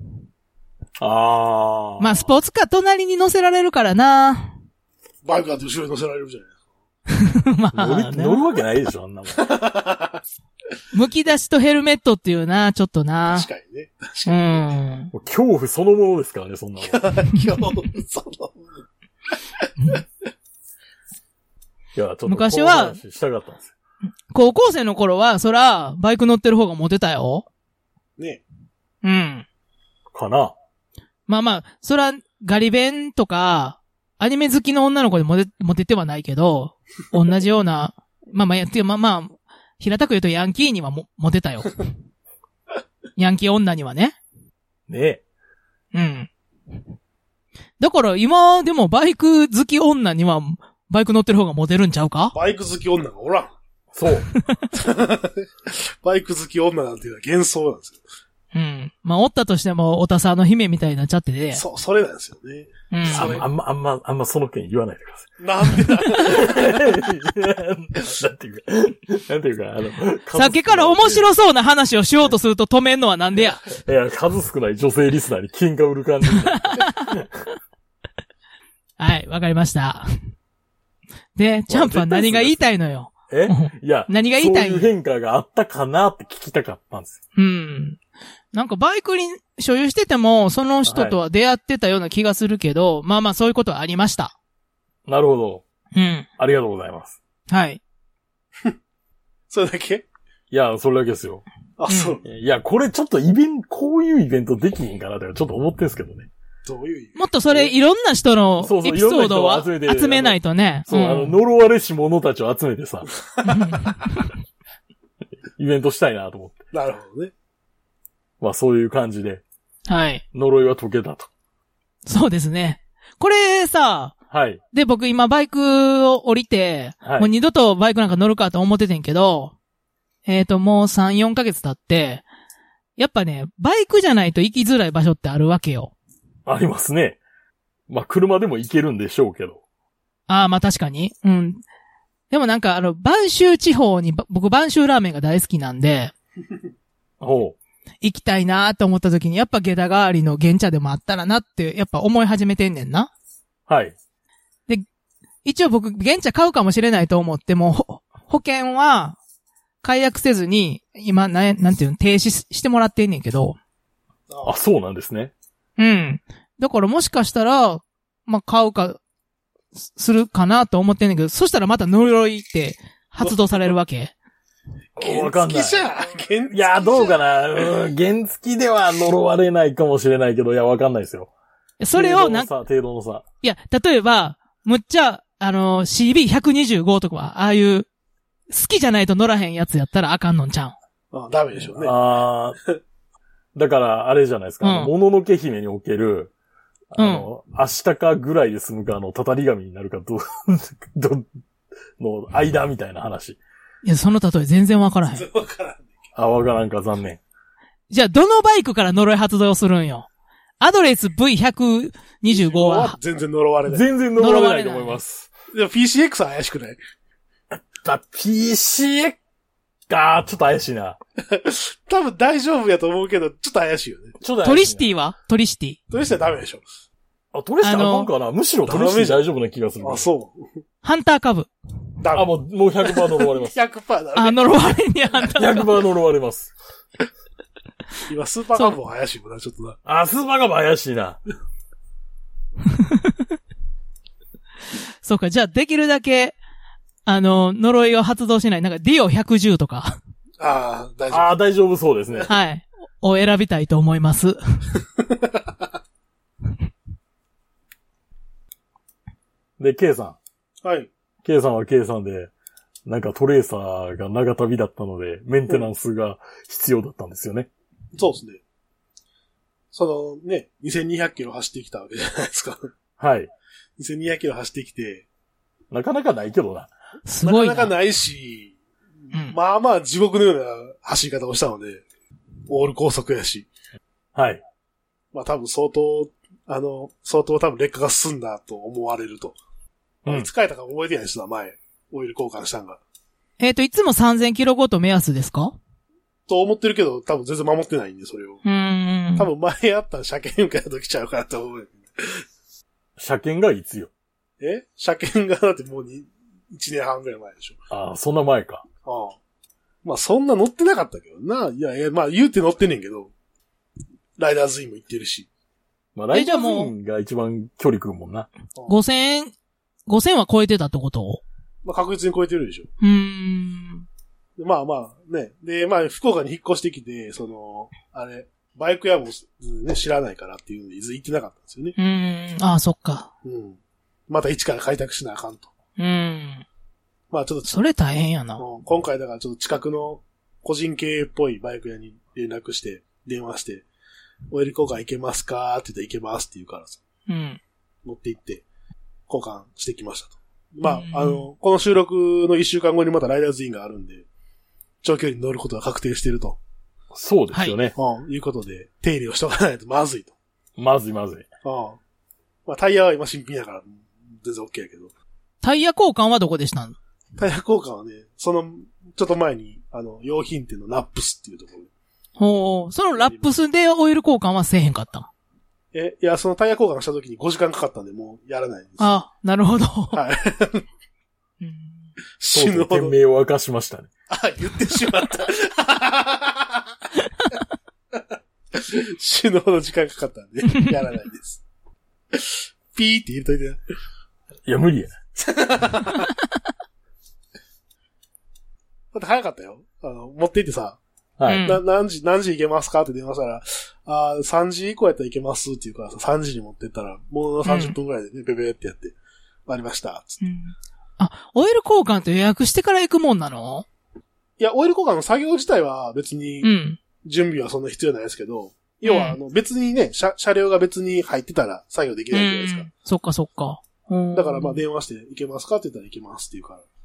あー。まあ、スポーツカー隣に乗せられるからな。 バイクだって後ろに乗せられるじゃないま乗あ、りね乗、るわけないでしょ、あんなもん。むき出しとヘルメットっていうな、ちょっとな。確かにね。うん。 もう恐怖そのものですからね、そん なもん。今日、その、いや、ちょっと。昔はしたかったんですよ。高校生の頃は、そら、バイク乗ってる方がモテたよ。ね。うん。かな。まあまあ、そら、ガリ弁とか、アニメ好きの女の子でモテ、モテてはないけど、同じような、 まあまあ、やっていうまあまあ、平たく言うとヤンキーにはもモテたよ。ヤンキー女にはね。ねえ。うん。だから今でもバイク好き女にはバイク乗ってる方がモテるんちゃうかバイク好き女がおらん。そう。バイク好き女なんていうのは幻想なんですよ。うん。まあ、おったとしても、おたさの姫みたいになっちゃってて。そ、それなんですよね。うん。あんあんま、あんま、あんまその件言わないでください。なんでだ なんていうか、なんていうか、あの、さっきから面白そうな話をしようとすると止めんのはなんでや。い。いや、数少ない女性リスナーに金が売る感じ。はい、わかりました。で、チャンプは何が言いたいのよ。えいや、何が言いたいそういう変化があったかなって聞きたかったんですよ。うん。なんかバイクに所有してても、その人とは出会ってたような気がするけど、まあまあそういうことはありました。なるほど。うん。ありがとうございます。はい。それだけいや、それだけですよ。あ、そう。いや、これちょっとイベント、こういうイベントできひんかなってちょっと思ってんすけどね。どういう意味もっとそれ、いろんな人のそうそうエピソードいろんなを人を集めて集めないとね。そう、あの、ん呪われし者たちを集め てさ、イベントしたいなと思って。なるほどね。まあそういう感じで、はい。呪いは解けたと。そうですね。これさ、はい。で、僕今バイクを降りて、はいもう二度とバイクなんか乗るかと思っててんけど、えっ、と、もう3、4ヶ月経って、やっぱね、バイクじゃないと行きづらい場所ってあるわけよ。ありますね。まあ車でも行けるんでしょうけど。ああ、まあ確かに。うん。でもなんか、あの、晩州地方に、ば僕、晩州ラーメンが大好きなんで、ほ行きたいなーと思った時に、やっぱ下駄代わりの玄茶でもあったらなって、やっぱ思い始めてんねんな。う。はい。一応僕、現茶買うかもしれないと思っても、ほ保険は解約せずに、今、なん、なんていうの、停止ししてもらってんねんけど。あ、そうなんですね。うん。だからもしかしたら、まあ、買うか、すするかなと思ってんねんけど、そしたらまた呪いって発動されるわけ。わかんない原付じゃん原付いや、どうかな。うん、原付きでは呪われないかもしれないけど、いや、わかんないですよ。それをなんか、か。程度の差。いや、例えば、むっちゃ、あの、CB125 とかは、ああいう、好きじゃないと乗らへんやつやったらあかんのんちゃうん。あダメでしょうね。あーだから、あれじゃないですか。あのもののけ姫における、あの、明日かぐらいで済むか、あの、たたり神になるか、ど、 ど、の間みたいな話。いや、その例え全然わからへん。全然わからん。あ、わからんか、残念。じゃあ、どのバイクから呪い発動するんよ。アドレス V125 は、全然呪われない。全然呪われないと思います。でも PCX は怪しくないだ、PCX か、ちょっと怪しいな。多分大丈夫やと思うけど、ちょっと怪しいよね。ちょっとト怪リしいシなティはトリシティ。それしたらダメでしょ。あ、トリシティあかんかなむしろトリシティ大丈夫な気がする。あ、そう。ハンター株。ダメ。あ、もう、もう100%呪われます。 100%だあ、ね。呪われに ハンター100%呪われます。今、スーパーカブも怪しいもんな、ちょっとな。あ、スーパーガム怪しいな。そうか、じゃあ、できるだけ、あの、呪いを発動しない。なんか、ディオ110と か、ああ、大丈あー、大丈夫そうですね。はい。を選びたいと思います。で、K さん。夫。はい。 K さんは K さんで、なんかトレーサーが長旅だったので、メンテナンスが必要だったんですよね。そうですね。そのね、2200キロ走ってきたわけじゃないですか。 はい。 2200キロ走ってきて、なかなかないけどな。すごいなな。かなかないし、うんまあまあ地獄のような走り方をしたので、オール高速やし、はい。まあ多分相当、あの、相当多分劣化が進んだと思われると。うん疲れたか覚えてないですな、前。オイル交換したんが。えっ、と、いつも3000キロごと目安ですかと思ってるけど、多分全然守ってないんで、それを。うーん。多分前あった車検受けた時ちゃうかなと思う。車検がいつよ。え車検がだってもうに1年半ぐらい前でしょ。ああ、そんな前か。ああ。まあそんな乗ってなかったけどな。いやいや、まあ言うて乗ってんねんけど。ライダーズインも行ってるし。まあ、ライえじジゃャあもうーンが一番距離食うもんな。 5000、5000は超えてたってことまあ確実に超えてるでしょ。うーん。でまあまあね。で、まあ福岡に引っ越してきて、その、あれ、バイク屋もね、知らないからっていうので、いず行ってなかったんですよね。うーん。ああ、そっか。うん。また一から開拓しなあかんと。うーん。まあちょっとそれ大変やな。うん今回だからちょっと近くの個人経営っぽいバイク屋に連絡して、電話して、オイル交換行けますかって言ったら行けますって言うからさ、うん。乗って行って、交換してきましたと。まうんあ、あの、この収録の一週間後にまたライダーズインがあるんで、長距離に乗ることが確定してると、そうですよね。うん、いうことで、手入れをしとかないとまずいと。まずいまずい。うん。まあ、タイヤは今新品だから、全然 OK やけど。タイヤ交換はどこでしたのタイヤ交換はね、その、ちょっと前に、あの、用品店のラップスっていうところでほう。そのラップスでオイル交換はせえへんかった。え、いや、そのタイヤ交換した時に5時間かかったんで、もうやらないです。ああ、なるほど。はい。うんそ死うそぬう、ほ店ど。名を明かしましたね。 あ、言ってしまった。死ぬほど時間かかったんで、やらないです。ピーって入れといてな。いや、無理や。だって早かったよ。あの、持って行ってさ、はい。うんな何時、何時行けますかって電話したら、あー3時以降やったら行けますっていうからさ、3時に持ってったら、ものの30分くらいでね、ベベってやって、ありました。つってうんあ、オイル交換って予約してから行くもんなのいや、オイル交換の作業自体は別にうん。準備はそんな必要ないですけど、要は、あの、別にね、車、車両が別に入ってたら作業できうないじゃないですかん。。そっかそっか。ほうだから、まあ、、電話して、行けますかって言ったら行けますっていうから。